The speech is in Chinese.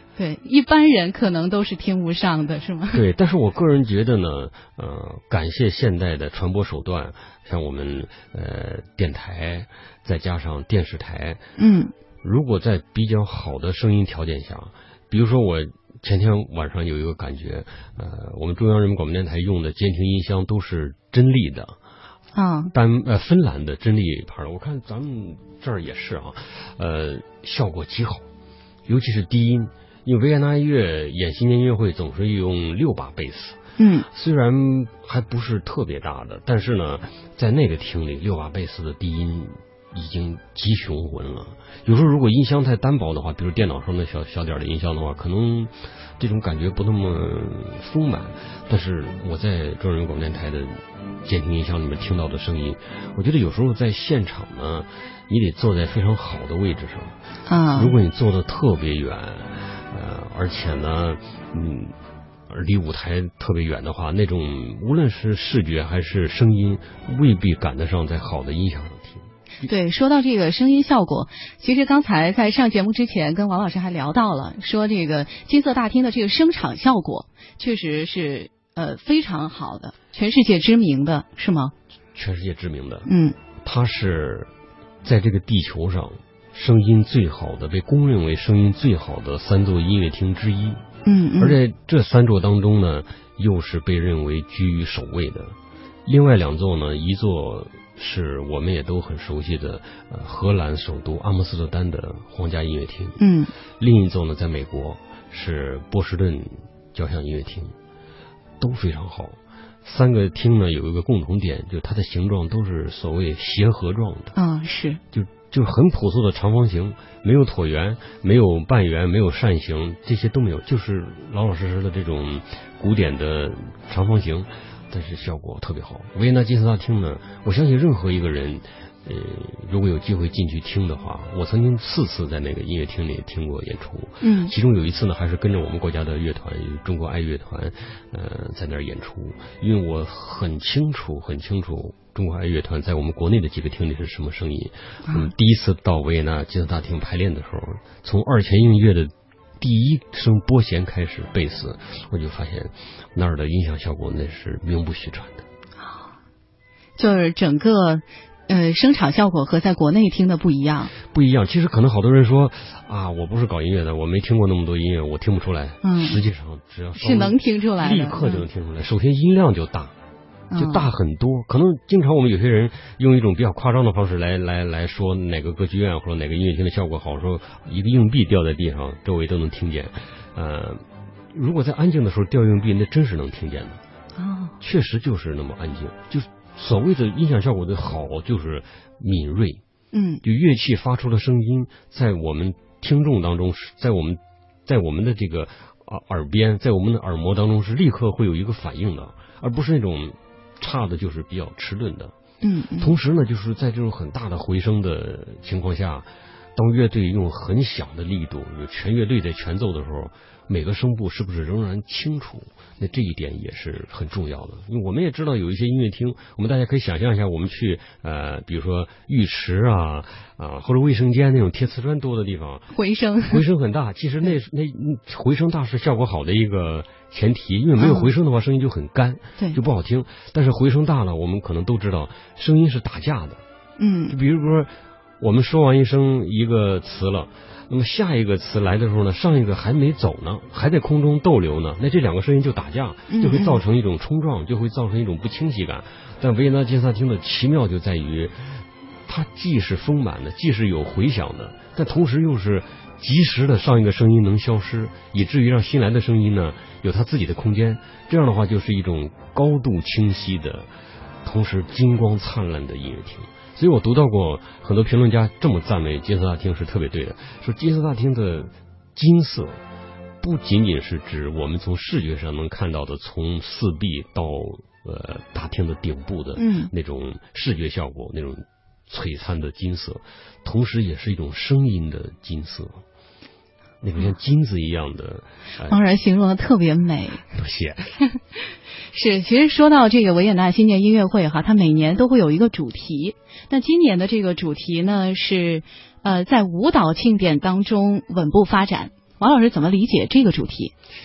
对，一般人可能都是听不上的，是吗？对，但是我个人觉得呢，呃，感谢现代的传播手段，像我们呃电台，再加上电视台，嗯如果在比较好的声音条件下，比如说我前天晚上有一个感觉，呃，我们中央人民广播电台用的监听音箱都是真力的，啊丹呃芬兰的真力牌的，我看咱们这儿也是啊，呃，效果极好，尤其是低音，因为维也纳音乐演新年音乐会总是用六把贝斯。嗯虽然还不是特别大的，但是呢，在那个厅里，六把贝斯的低音已经极雄浑了。有时候如果音箱太单薄的话，比如电脑上的小小点儿的音箱的话，可能这种感觉不那么丰满。但是我在中央人民广播电台的监听音箱里面听到的声音，我觉得有时候在现场呢，你得坐在非常好的位置上。啊，如果你坐的特别远，呃，而且呢，嗯，离舞台特别远的话，那种无论是视觉还是声音，未必赶得上在好的音响。对，说到这个声音效果，其实刚才在上节目之前跟王老师还聊到了，说这个金色大厅的这个声场效果确实是呃非常好的，全世界知名的是吗？全世界知名的，嗯它是在这个地球上声音最好的，被公认为声音最好的三座音乐厅之一。嗯嗯，而在这三座当中呢，又是被认为居于首位的。另外两座呢，一座是我们也都很熟悉的，呃，荷兰首都阿姆斯特丹的皇家音乐厅；嗯另一座呢，在美国是波士顿交响音乐厅，都非常好。三个厅呢有一个共同点，就它的形状都是所谓协和状的。啊是就就很朴素的长方形，没有椭圆，没有半圆，没有扇形，这些都没有，就是老老实实的这种古典的长方形，但是效果特别好。维也纳金色大厅呢，我相信任何一个人，呃，如果有机会进去听的话，我曾经四次在那个音乐厅里听过演出，嗯其中有一次呢，还是跟着我们国家的乐团中国爱乐团，呃，在那儿演出。因为我很清楚，很清楚中国爱乐团在我们国内的几个厅里是什么声音。我们第一次到维也纳金色大厅排练的时候，从二泉映月的第一声拨弦开始，贝斯，我就发现那儿的音响效果那是名不虚传的。就是整个呃声场效果和在国内听的不一样。不一样，其实可能好多人说啊，我不是搞音乐的，我没听过那么多音乐，我听不出来。嗯实际上只要是能听出来的，立刻就能听出来。首先音量就大，嗯就大很多。可能经常我们有些人用一种比较夸张的方式来来来说哪个歌剧院或者哪个音乐厅的效果好，说一个硬币掉在地上，周围都能听见。呃，如果在安静的时候掉硬币，那真是能听见的，哦确实就是那么安静。就是所谓的音响效果的好，就是敏锐。嗯就乐器发出的声音，在我们听众当中，是在我们在我们的这个耳耳边，在我们的耳膜当中是立刻会有一个反应的，而不是那种差的，就是比较迟钝的。嗯嗯同时呢，就是在这种很大的回声的情况下，当乐队用很小的力度，有全乐队在全奏的时候，每个声部是不是仍然清楚？那这一点也是很重要的。因为我们也知道有一些音乐厅，我们大家可以想象一下，我们去呃，比如说浴池啊啊或者卫生间那种贴瓷砖多的地方，回声回声很大。其实那那那回声大是效果好的一个前提，因为没有回声的话，声音就很干，对就不好听。但是回声大了，我们可能都知道，声音是打架的。嗯就嗯比如说，我们说完一声一个词了，那么下一个词来的时候呢，上一个还没走呢，还在空中逗留呢，那这两个声音就打架，嗯就会造成一种冲撞，就会造成一种不清晰感。但维也纳金萨厅的奇妙就在于，它既是丰满的，既是有回响的，但同时又是及时的上一个声音能消失，以至于让新来的声音呢有它自己的空间。这样的话，就是一种高度清晰的，同时金光灿烂的音乐厅。所以我读到过很多评论家这么赞美金色大厅是特别对的，说金色大厅的金色不仅仅是指我们从视觉上能看到的，从四壁到呃大厅的顶部的嗯。那种视觉效果，那种璀璨的金色，同时也是一种声音的金色，那个像金子一样的。呃当然形容的特别美。多谢。是，其实说到这个维也纳新年音乐会哈，它每年都会有一个主题。那今年的这个主题呢是，呃，在舞蹈庆典当中稳步发展。王老师怎么理解这个主题？